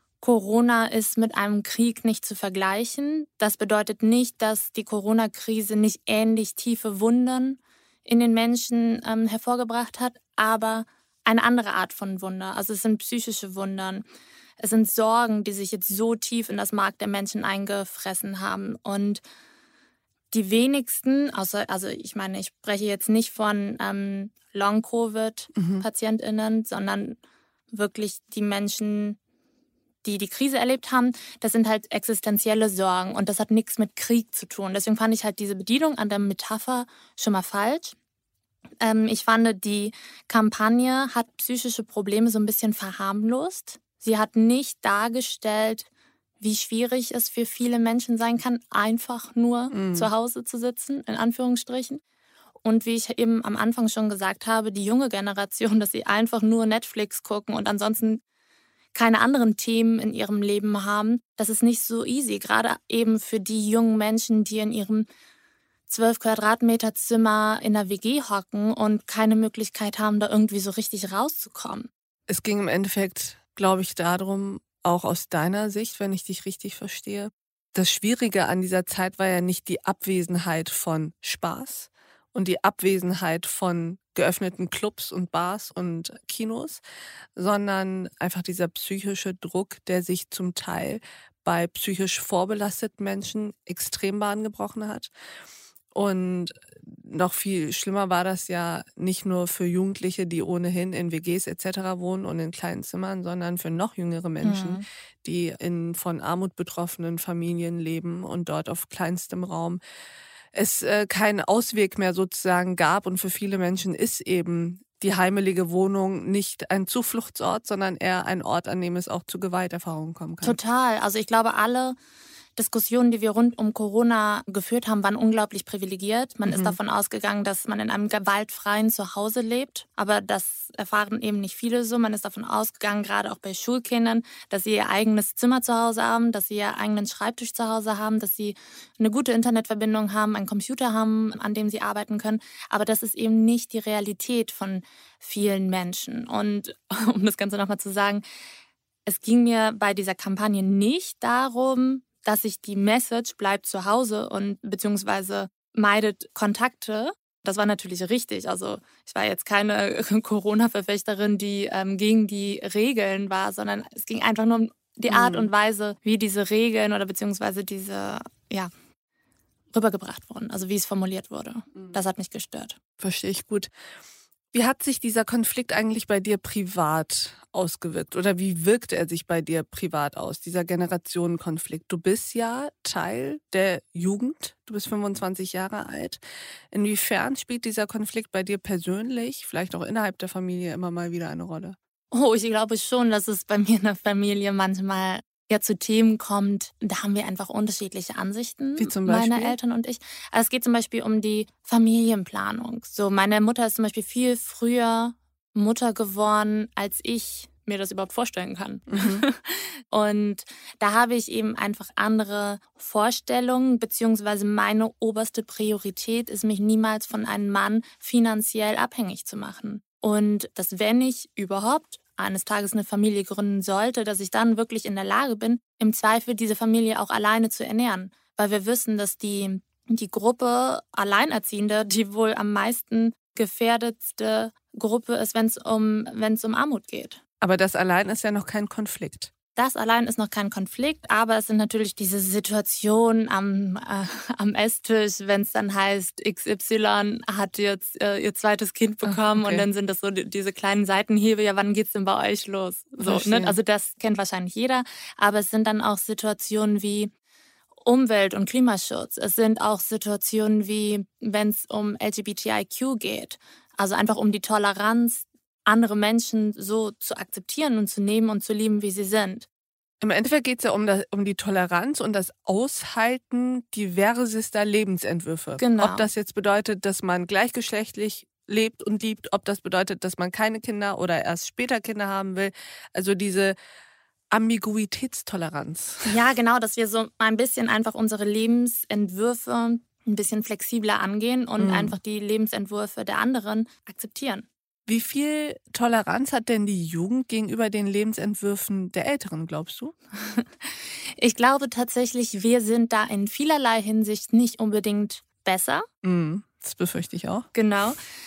Corona ist mit einem Krieg nicht zu vergleichen. Das bedeutet nicht, dass die Corona-Krise nicht ähnlich tiefe Wunden in den Menschen ähm, hervorgebracht hat, aber eine andere Art von Wunder. Also es sind psychische Wundern. Es sind Sorgen, die sich jetzt so tief in das Mark der Menschen eingefressen haben. Und die wenigsten, außer, also ich meine, ich spreche jetzt nicht von ähm, Long-Covid-PatientInnen, mhm. sondern wirklich die Menschen, die die Krise erlebt haben, das sind halt existenzielle Sorgen und das hat nichts mit Krieg zu tun. Deswegen fand ich halt diese Bedienung an der Metapher schon mal falsch. Ähm, ich fand, die Kampagne hat psychische Probleme so ein bisschen verharmlost. Sie hat nicht dargestellt, wie schwierig es für viele Menschen sein kann, einfach nur mhm. zu Hause zu sitzen, in Anführungsstrichen. Und wie ich eben am Anfang schon gesagt habe, die junge Generation, dass sie einfach nur Netflix gucken und ansonsten keine anderen Themen in ihrem Leben haben, das ist nicht so easy. Gerade eben für die jungen Menschen, die in ihrem 12 Quadratmeter Zimmer in der WG hocken und keine Möglichkeit haben, da irgendwie so richtig rauszukommen. Es ging im Endeffekt, glaube ich, darum, auch aus deiner Sicht, wenn ich dich richtig verstehe. Das Schwierige an dieser Zeit war ja nicht die Abwesenheit von Spaß und die Abwesenheit von geöffneten Clubs und Bars und Kinos, sondern einfach dieser psychische Druck, der sich zum Teil bei psychisch vorbelasteten Menschen extrem Bahn gebrochen hat. Und noch viel schlimmer war das ja nicht nur für Jugendliche, die ohnehin in WGs etc. wohnen und in kleinen Zimmern, sondern für noch jüngere Menschen, mhm. die in von Armut betroffenen Familien leben und dort auf kleinstem Raum es äh, keinen Ausweg mehr sozusagen gab. Und für viele Menschen ist eben die heimelige Wohnung nicht ein Zufluchtsort, sondern eher ein Ort, an dem es auch zu Gewalterfahrungen kommen kann. Total. Also ich glaube, alle Diskussionen, die wir rund um Corona geführt haben, waren unglaublich privilegiert. Man mhm. ist davon ausgegangen, dass man in einem gewaltfreien Zuhause lebt, aber das erfahren eben nicht viele so. Man ist davon ausgegangen, gerade auch bei Schulkindern, dass sie ihr eigenes Zimmer zu Hause haben, dass sie ihren eigenen Schreibtisch zu Hause haben, dass sie eine gute Internetverbindung haben, einen Computer haben, an dem sie arbeiten können. Aber das ist eben nicht die Realität von vielen Menschen. Und um das Ganze nochmal zu sagen, es ging mir bei dieser Kampagne nicht darum, dass sich die Message bleibt zu Hause und beziehungsweise meidet Kontakte. Das war natürlich richtig. Also ich war jetzt keine Corona-Verfechterin, die ähm, gegen die Regeln war, sondern es ging einfach nur um die Art mhm. und Weise, wie diese Regeln oder beziehungsweise diese, ja, rübergebracht wurden, also wie es formuliert wurde. Mhm. Das hat mich gestört. Verstehe ich gut. Wie hat sich dieser Konflikt eigentlich bei dir privat ausgewirkt oder wie wirkt er sich bei dir privat aus, dieser Generationenkonflikt? Du bist ja Teil der Jugend, du bist 25 Jahre alt. Inwiefern spielt dieser Konflikt bei dir persönlich, vielleicht auch innerhalb der Familie, immer mal wieder eine Rolle? Oh, ich glaube schon, dass es bei mir in der Familie manchmal ja zu Themen kommt, da haben wir einfach unterschiedliche Ansichten, Wie zum Beispiel? meine Eltern und ich. Also es geht zum Beispiel um die Familienplanung. So, meine Mutter ist zum Beispiel viel früher Mutter geworden, als ich mir das überhaupt vorstellen kann. Mhm. Und da habe ich eben einfach andere Vorstellungen, beziehungsweise meine oberste Priorität ist, mich niemals von einem Mann finanziell abhängig zu machen. Und dass wenn ich überhaupt eines Tages eine Familie gründen sollte, dass ich dann wirklich in der Lage bin, im Zweifel diese Familie auch alleine zu ernähren. Weil wir wissen, dass die, die Gruppe Alleinerziehende die wohl am meisten gefährdetste Gruppe ist, wenn es um, um Armut geht. Aber das allein ist ja noch kein Konflikt. Das allein ist noch kein Konflikt, aber es sind natürlich diese Situationen am, äh, am Esstisch, wenn es dann heißt, XY hat jetzt äh, ihr zweites Kind bekommen Ach, okay. und dann sind das so die, diese kleinen Seitenhebe, ja, wann geht's denn bei euch los? So, ne? Also das kennt wahrscheinlich jeder, aber es sind dann auch Situationen wie Umwelt- und Klimaschutz. Es sind auch Situationen wie, wenn es um LGBTIQ geht, also einfach um die Toleranz andere Menschen so zu akzeptieren und zu nehmen und zu lieben, wie sie sind. Im Endeffekt geht es ja um, das, um die Toleranz und das Aushalten diversester Lebensentwürfe. Genau. Ob das jetzt bedeutet, dass man gleichgeschlechtlich lebt und liebt, ob das bedeutet, dass man keine Kinder oder erst später Kinder haben will. Also diese Ambiguitätstoleranz. Ja, genau, dass wir so ein bisschen einfach unsere Lebensentwürfe ein bisschen flexibler angehen und mhm. einfach die Lebensentwürfe der anderen akzeptieren. Wie viel Toleranz hat denn die Jugend gegenüber den Lebensentwürfen der Älteren, glaubst du? Ich glaube tatsächlich, wir sind da in vielerlei Hinsicht nicht unbedingt besser. Mm, das befürchte ich auch. Genau.